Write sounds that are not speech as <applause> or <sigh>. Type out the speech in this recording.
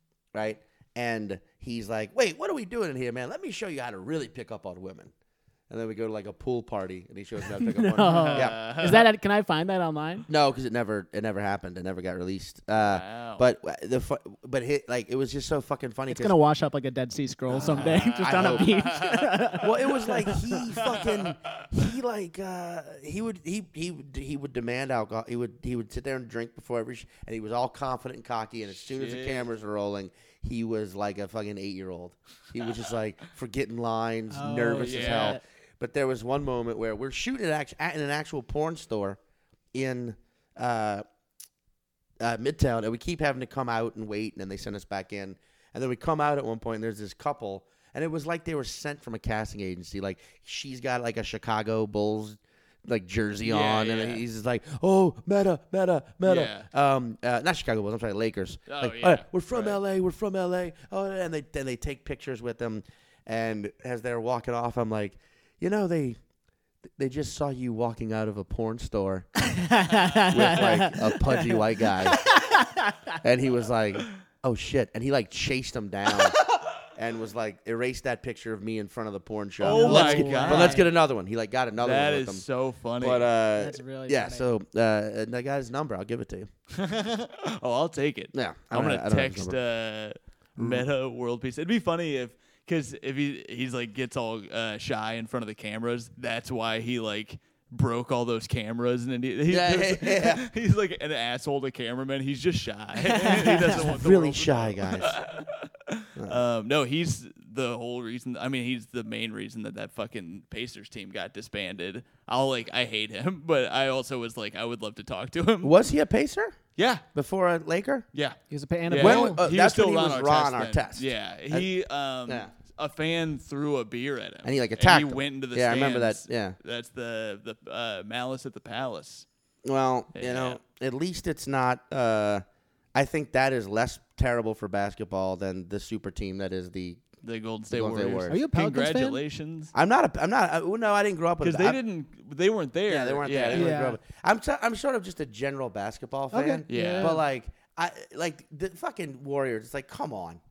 right? And he's like, "Wait, what are we doing in here, man? Let me show you how to really pick up on women." and then we go to like a pool party, and he shows up. Like, no. Oh. Yeah. Is that? At, can I find that online? No, because it never it never happened. It never got released. Uh, Wow. But w- the fu- but hit like it was just so fucking funny. It's 'cause- gonna wash up like a Dead Sea Scroll someday, just I on a hope. <laughs> beach. well, it was like he fucking he like uh, he would he he would- he would demand alcohol. He would he would sit there and drink before every sh- and he was all confident and cocky. And as soon as the Shit. cameras were rolling, he was like a fucking eight year old. He was <laughs> just like forgetting lines, Oh, nervous as yeah. hell. But there was one moment where we're shooting at, act- at in an actual porn store in. Uh, uh, Midtown, and we keep having to come out and wait, and then they send us back in. And then we come out at one point, and there's this couple, and it was like they were sent from a casting agency. Like she's got like a Chicago Bulls like jersey Yeah, on, and yeah. he's just like, "Oh, Meta, Meta, Meta." Um, uh, not Chicago Bulls. I'm sorry, Lakers. Oh, like, yeah, we're from L.A. We're from L.A. Oh, and they then they take pictures with them, and as they're walking off, I'm like, you know they. They just saw you walking out of a porn store with like <laughs> a pudgy white guy. And he was like, oh shit. And he like chased him down and was like, erase that picture of me in front of the porn shop. Oh Let's my get- God. But let's get another one. He like got another That one with him. is so funny. but uh, That's really yeah. funny. So uh, and I got his number. I'll give it to you. oh, I'll take it. Yeah, I I'm don't- gonna I don't have his text uh, Meta World Peace. It'd be funny if, cause if he he's like gets all uh, shy in front of the cameras. That's why he like broke all those cameras and then he, he's, <laughs> Yeah, just- yeah. he's like an asshole to cameraman. He's just shy. <laughs> <laughs> he doesn't want the Really world to shy know. guys. Um, no, he's the whole reason. I mean, he's the main reason that that fucking Pacers team got disbanded. I'll like I hate him, <laughs> but I also was like I would love to talk to him. <laughs> was he a pacer Yeah, before a Laker? yeah. He's a pa- and a Yeah, When- bowl. uh, he was that's still when he Ron was Artest Ron then. Artest. Yeah, he um, yeah. a fan threw a beer at him, And he, like, And attacked he him. went into the Yeah, I remember that, stands. yeah. that's the the uh, malice at the palace. Well, Yeah. you know, at least it's not. Uh, I think that is less terrible for basketball than the super team that is the. The Golden State, Golden State Warriors. Warriors. Are you a Pelicans fan? Congratulations, I'm not. A, I'm not. I, well, no, I didn't grow up with. because they I- didn't, they weren't there. Uh, Yeah, they weren't there. They weren't Yeah. grow up. I'm. T- I'm sort of just a general basketball fan. Okay. Yeah. But like, I like the fucking Warriors. It's like, come on.